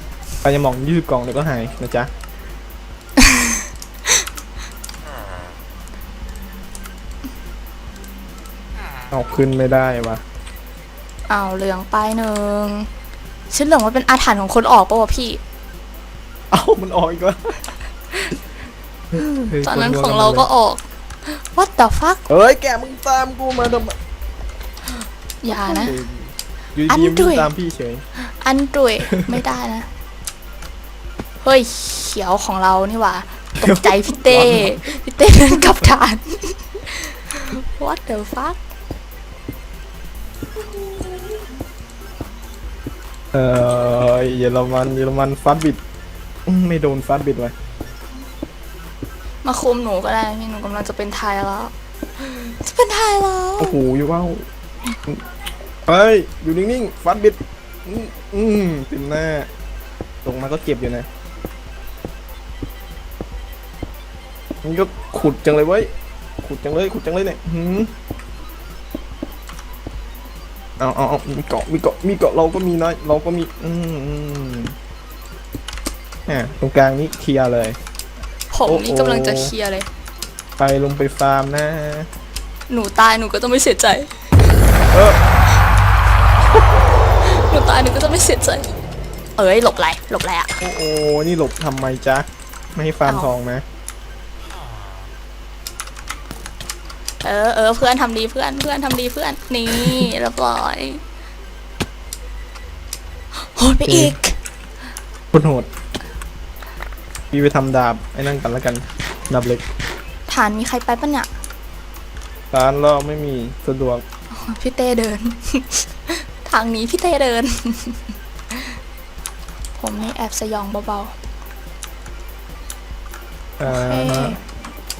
ไปยาหมองยี่สิบกล่องเดี๋ยวก็หายนะจ๊ะ เอาขึ้นไม่ได้วะอ้าวเหลืองไปหนึ่งชิ้นเหลืองมันเป็นอาถรรพ์ของคนออกปะวะพี่ เอ้ามันออกอีกแล้วฮ้ยตอนนั้นคของเราก็ออก What the fuck เฮ้ยแกมึงตามกูมาทำไมอย่านะ อยู่อันดีๆด้มึวยงตามพี่เฉย อันดุยไม่ได้นะ เฮ้ยเขียวของเรานี่หว่าตกใจพี่เต้ พี่เต้เดินกลับฐาน What the fuck เออเยอรมันเยอรมันฟาดบิดอืมไม่โดนฟาดบิดไว้มาคุมหนูก็ได้พี่หนูกำลังจะเป็นไทยแล้ว จะเป็นไทยแล้วโอ้โหอยู่ว่าวเฮ้ยอยู่นิ่งๆฟัดบิดอืมอืมเต็มหน้าลงมาก็เจ็บอยู่นะมันก็ขุดจังเลยเว้ยขุดจังเลยขุดจังเลยเนี่ยหืม เอาเอาเอามีเกาะมีเกาะมีเกาะเราก็มีนะเราก็มี อืมอืมอะตรงกลางนี้เคลียร์เลย ผมนี่โอ้โหกำลังจะเคลียร์เลย ไปลงไปฟาร์มนะ หนูตายหนูก็ต้องไม่เสียใจ เออ หนูตายหนูก็ต้องไม่เสียใจ เอ้ยหลบไรหลบไรอะ โอ้โหนี่หลบทำไมจ๊ะ ไม่ให้ฟาร์มเอ้าทองนะ เออเออเพื่อนทำดีเพื่อนเพื่อนทำดีเพื่อนนี่เรียบร้อยโหดไปอีกคุณโหดพี่ไปทำดาบไอ้นั่นกันแล้วกันดาบเหล็กฐานมีใครไปปะเนี่ยร้านเราไม่มีสะดวกพี่เต้เดิน ทางนี้พี่เต้เดิน ผมนี่แอบสยองเบาอ่าๆเฮ้